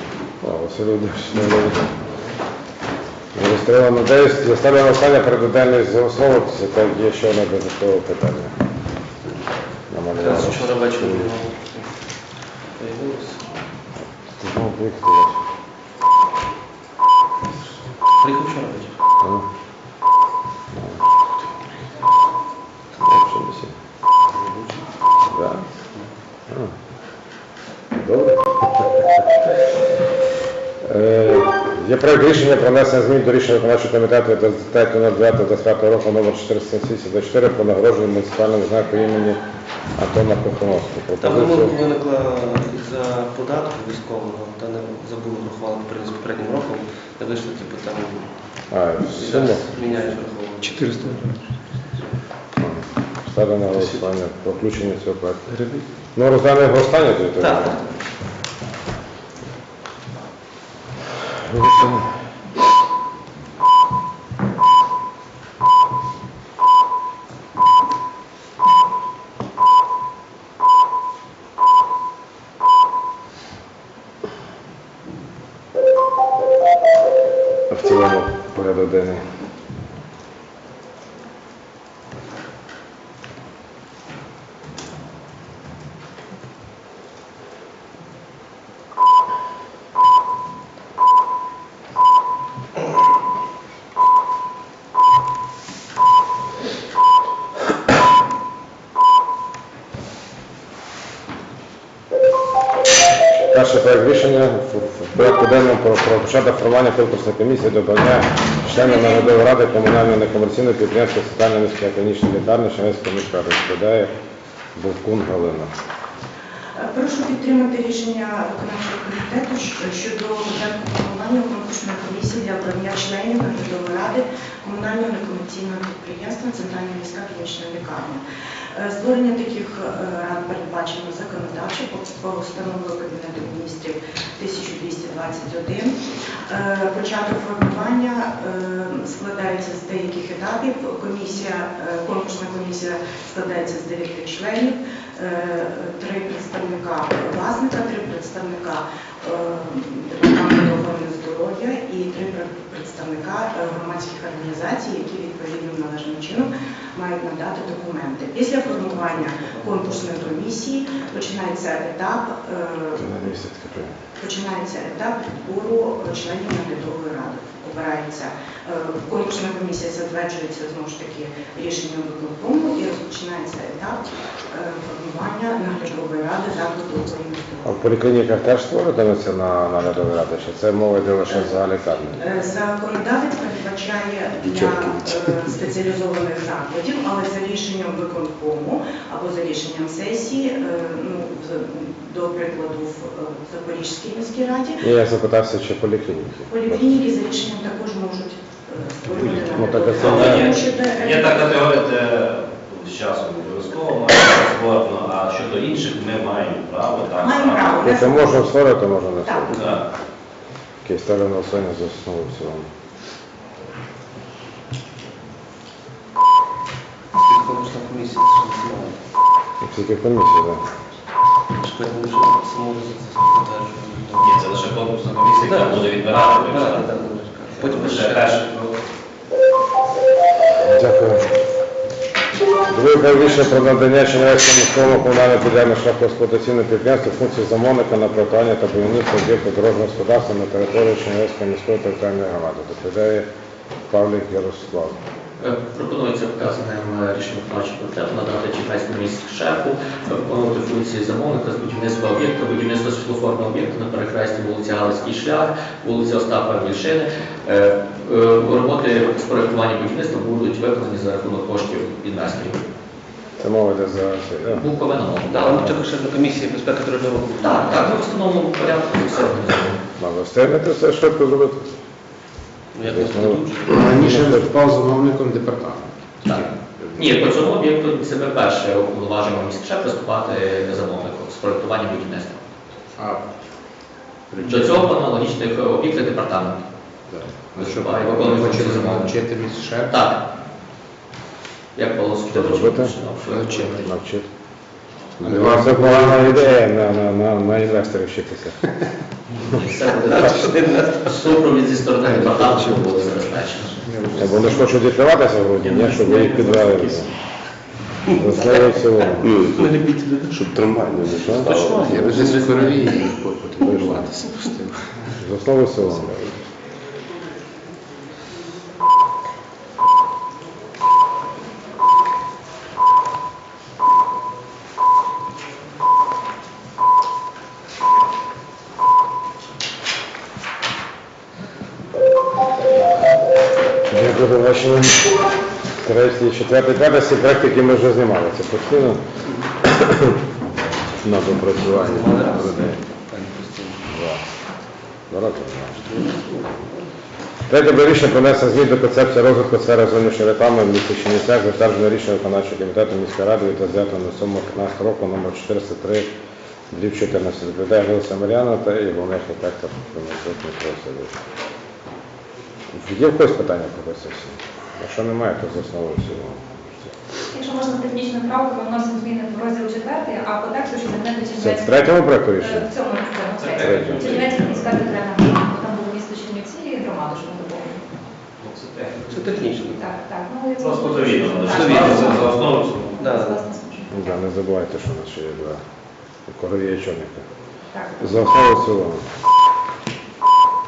О, Василь Володимирович не вийде. Зареєстровано 9. Я ставлю на голосування передодальний за основу. Це так є ще одне додаткове питання. Намалювали. Якраз вчора вечором появилось. Ти знову приїхав. Є проект рішення про внесення змін до рішення виконавчого комітету від 23.09.25 року номер 474 про нагородження муніципального знаку імені Антона Кохановського. Та воно Пропозицію виникла із-за податку військового, та не забули врахувати перед попереднім роком, де вийшли типу там а, суму. міняють враховувати. 400 Ставлю на голосування про включення цього проекту. Ну, роздаємо його останнє тоді. Так. Голосуємо. А Перше проект рішення в порядку денному про, про початок формування конкурсної комісії до обрання членів наглядової ради комунального некомерційного підприємства соціальної міської клінічної лікарня Шанецької міська розповідає Бовкун Галина. Е, Прошу підтримати рішення виконавчого комітету щодо порядку формування конкурсної комісії для обрання членів наглядової ради комунального некомерційного підприємства Центральна міська клінічна лікарня. Е, Створення таких е, рад передбачено законодавчо по постановою Кабінету міністрів 1221. Е, Початок формування е, складається з деяких етапів. Комісія, е, конкурсна комісія складається з 9 членів, е, три представника власника, три представника е, департаменту охорони здоров'я і три представника е, громадських організацій, які відповідним належним чином мають надати документи. Після формування конкурсної комісії починається етап е, починається етап відбору членів наглядової. Обирається е, конкурсна комісія затверджується знову ж таки рішенням виконкому і розпочинається етап е, формування наглядової ради закладу охорони А в поліклініках теж створюватиметься на наглядові ради? чи це мова йде лише за лікарню? Е, Законодавець передбачає для е, спеціалізованих закладів, але за рішенням виконкому або за рішенням сесії, е, ну, до прикладу, в е, Запорізькій міській раді, Ні, я запитався, чи поліклініки. поліклініки за рішенням також можуть створювати Ну, так наглядові це Є така категорія, з часом обов'язково бути а щодо інших ми маємо право так. Маємо право. Тобто можна створити, можна не створити. Так. Окей, ставлю на голосування за основу в цілому. Конкурсна комісія, це знімає. Тільки комісія, так. Шкодно, що саму. Ні, це лише конкурсна комісія, яка буде відбирати. Так, так. Потім Лише ще перший Дякую. Друге рішення про надання Чернівецькому міському комунальному підрядному шляхоексплуатаційному підприємству функції замовника на проектування та будівництво об'єкту дорожнього господарства на території Чернівецької міської територіальної громади. Доповідає Павлік Ярослав. Е, Пропонується вказаним рішенням виконавчого комітету надати Черкаському міському шефу е, виконувати функції замовника з будівництва об'єкту, будівництва світлофорного об'єкту на перехресті вулиці Галицький шлях, вулиці Остапа Мільшини. Е, Роботи з проєктування будівництва будуть виконані за рахунок коштів інвесторів. Це мова йде за? Буковина мова. Так, але тільки ще на комісії безпеки дорожнього руху. Так, так, ми в встановленому порядку все організовуємо. Мало встигнете все швидко зробити? Ну, як. Раніше виступав замовником департаменту. Так. Ні, по цьому об'єкту себе перше уповноважуємо міський шеф виступати замовником з проєктування будівництва. А До цього аналогічних об'єктах департаменту. Виступає, виконує функції замовника. Вчити міський Так. Як було Що? Навчити. Навчити. Ну, Це погана ідея на, на, на, на інвесторів вчитися. Все буде так. Супровід зі сторони департаменту буде забезпечено. Вони ж хочуть відкриватися в грудні, ні, щоб ви їх підвели. За основу в. Ми любителі. Щоб трамвай не Що? Я вже з корові потенкуватися пустив. За основу в за третій, четвертий, п'ятий, практики ми вже знімали. Постійно на допрацювання. Третє про рішення про внесення змін до концепції розвитку сфери зовнішньої реклами в місті Чернівцях, затверджене рішення виконавчого комітету міської ради від 29.07.15 року номер 403 дріб 14. Відповідає Галина Мар'яна та і головний архітектор Дмитро Васильович. Є в когось питання по сесії? Якщо немає, то за основу всього. Якщо можна технічну правку, ми вносимо зміни в розділ 4, а по тексту, що змінити Це в третьому проекту Е, рішення? В цьому, в Чернівецька міська територіальна громада, там було місто Чернівці і громаду, що ми доповнили. Ну, Це технічно. Так, так. Ну, я Просто довідно. Довідно за основу. Да. Не забувайте, що у нас ще є два. Коров'я і чорника. За основу цілому.